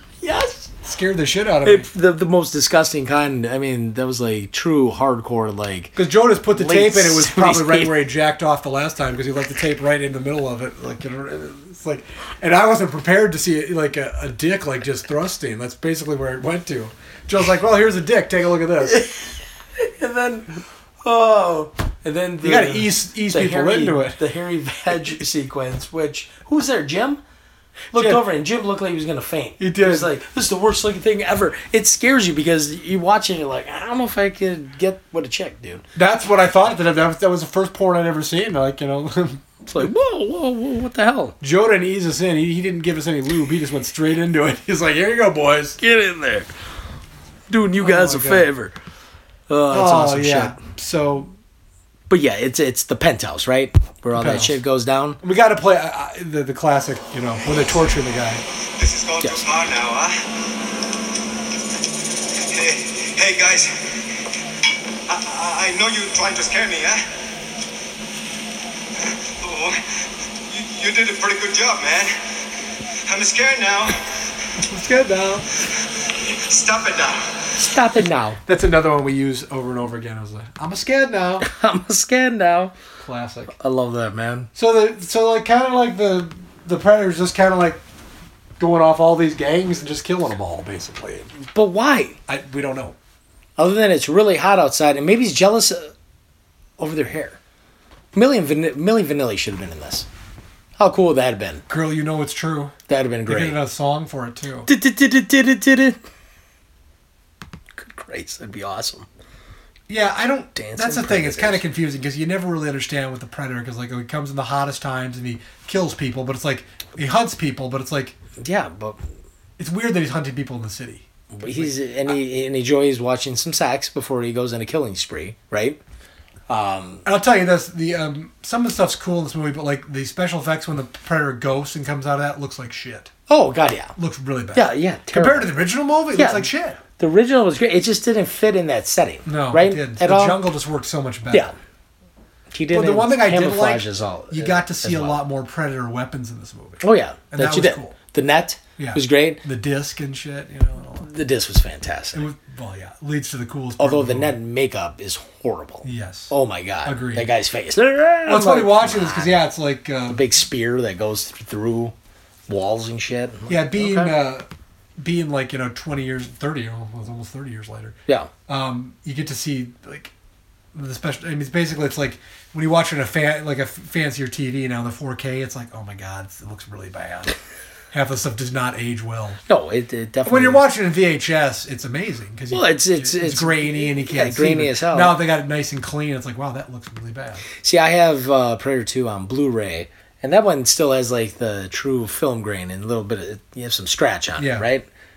Yes. Scared the shit out of It, me. the, the most disgusting kind. I mean, that was like true hardcore. Like Because Joe just put the Late tape in. It was probably 70s. right where he jacked off the last time because he left the tape right in the middle of it. Like you know, it's like, and I wasn't prepared to see it, like a, a dick like just thrusting. That's basically where it went to. Joe's like, well, here's a dick. Take a look at this. and then oh, and then the, You got to ease ease the people hairy- into it. The hairy veg sequence, which who's there? Jim looked Jim. over and Jim looked like he was gonna faint. He did. He was like, "This is the worst looking thing ever." It scares you because you watch it and you're like, "I don't know if I could get what a check, dude." That's what I thought. That that was, that was the first porn I'd ever seen. Like you know, It's like, whoa, whoa, whoa, what the hell? Joe didn't ease us in. He, he didn't give us any lube. He just went straight into it. He's like, here you go, boys. Get in there, doing you guys my a God. favor. Oh, that's awesome shit. So But yeah, it's it's the penthouse, right? Where all that penthouse. shit goes down. We got to play uh, uh, the, the classic, you know, when they're torturing the guy. This is going Yes. too far now, huh? Hey, hey guys. I, I, I know you're trying to scare me, huh? Oh, you, you did a pretty good job, man. I'm scared now. It's good now. Stop it now. Stop it now. That's another one we use over and over again. I was like, I'm scared now. I'm scared now. Classic. I love that man. So the so like kind of like the the predators just kind of like going off all these gangs and just killing them all basically. But why? I we don't know. Other than it's really hot outside, and maybe he's jealous uh, over their hair. Millie and Van- Millie Vanilli should have been in this. How cool would that have been? Girl, you know it's true. That'd have been They great. did a song for it too. Did-did-did-did-did-did-did. Good grace, that'd be awesome. Yeah, I don't. Dancing that's the thing. It's Predators. kind of confusing because you never really understand what the predator because like oh, he comes in the hottest times and he kills people, but it's like he hunts people, but it's like Yeah, but it's weird that he's hunting people in the city. but he's and he and he enjoys watching some sex before he goes on a killing spree, right? And I'll tell you this: the um, some of the stuff's cool in this movie, but like the special effects when the predator ghosts and comes out of that looks like shit. Oh god, yeah, Looks really bad. yeah, yeah. Compared Terrible. to the original movie, it Yeah. looks like shit. The original was great. It just didn't fit in that setting. No, right It didn't. at the all. jungle just worked so much better. Yeah. He didn't. But the one thing I did camouflage like, as all. you got to as see a well. lot more predator weapons in this movie. Oh yeah, And that, that you was did. cool. The Net Yeah. was great. The disc and shit, you know. and all that. The disc was fantastic. It was- well, yeah, leads to the coolest. part Although of the movie. net makeup is horrible. Yes. Oh my god. Agreed. That guy's face. That's That's funny watching this because yeah, it's like uh, Big spear that goes th- through walls and shit. yeah, being Okay. uh, being like you know twenty years, thirty, oh, it was almost thirty years later. Yeah. um, you get to see like the special. I mean, it's basically it's like when you watch it on a fan like a f- fancier TV now, the 4K. It's like, oh my god, it's- it looks really bad. Half the stuff does not age well. No, it, it definitely. When you're watching it in VHS, it's amazing because Well, it's- it's- it's- grainy and you yeah, can't see. grainy but as hell. Now they got it nice and clean. It's like, wow, that looks really bad. See, I have uh, Predator 2 on Blu ray, and that one still has like the true film grain and a little bit of. You have some scratch on Yeah. it, right?